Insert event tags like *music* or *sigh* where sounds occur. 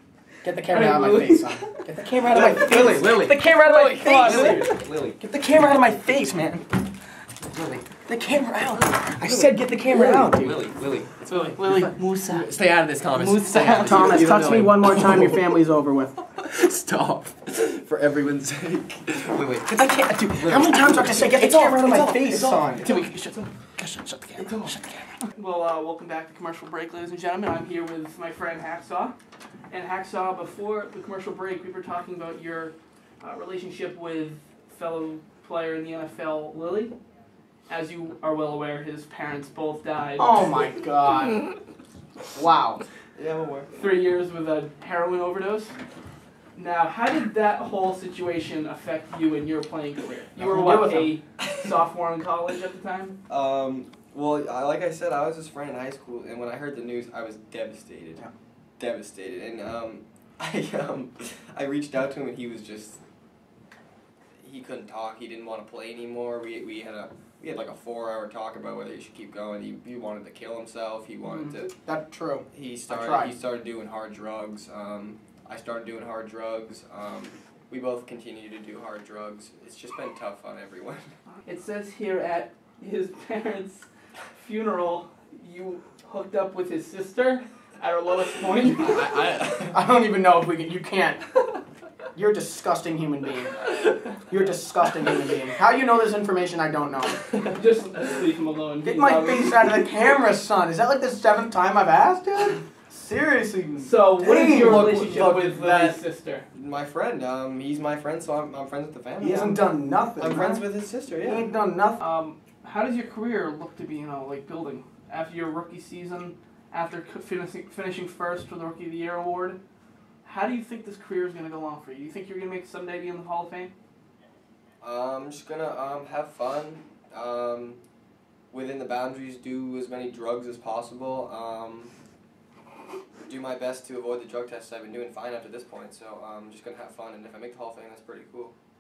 Get the camera out of my face, son. Get the camera out of my face. Lily, Lily. Get the camera out of my Lily, face. Lily. Lily. Get the camera out of my face, man. Lily. The camera out. I said get the camera out, dude. Lily. Lily. It's Lily? Lily Musa. Stay out of this, Thomas. Musa. Stay out of *laughs* this. Thomas, You're touch me one more time. Your *laughs* family's over with. Stop. For everyone's *laughs* sake. Lily. I can't, dude. How many times do I have to say get the camera out of my face, son? Timmy, shut, shut, shut the camera. Shut the camera. Well, uh, welcome back to commercial break, ladies and gentlemen. I'm here with my friend Hacksaw. And Hacksaw, before the commercial break, we were talking about your uh, relationship with fellow player in the NFL, Lily. As you are well aware, his parents both died. Oh my god. *laughs* Wow. Yeah, I'm aware. Three years with a heroin overdose. Now, how did that whole situation affect you in your playing career? You were Nothing what, a *laughs* sophomore in college at the time? Um, well, I, like I said, I was his friend in high school, and when I heard the news, I was devastated. Yeah. Devastated. And um, *laughs* I, um, I reached out to him, and he was just. He couldn't talk. He didn't want to play anymore. We, we had a we had like a four hour talk about whether he should keep going. He, he wanted to kill himself. He wanted to. That's true. He started. He started doing hard drugs. Um, I started doing hard drugs. Um, we both continue to do hard drugs. It's just been tough on everyone. *laughs* It says here at his *laughs* parents' funeral, you hooked up with his sister at her lowest point. *laughs* I, I don't even know if we can. You can't. You're a disgusting human being. You're a disgusting human being. How you know this information, I don't know. Just leave him alone. Get my face out of the camera, son. Is that like the seventh time I've asked, dude? Seriously. So, what is Dang, your look- relationship look, with that- Lily's sister? my friend. Um, he's my friend, so I'm, I'm friends with the family. He hasn't done nothing. I'm man. friends with his sister. Yeah. He Yeah. ain't done nothing. Um, how does your career look to be, you know, like building after your rookie season, after finishing finishing first for the Rookie of the Year award? How do you think this career is going to go on for you? Do you think you're going to make someday be in the Hall of Fame? Um, I'm just gonna um have fun. Um, within the boundaries, do as many drugs as possible. Um, do my best to avoid the drug tests. I've been doing fine up to this point, so um, I'm just gonna have fun. And if I make the Hall of Fame, that's pretty cool.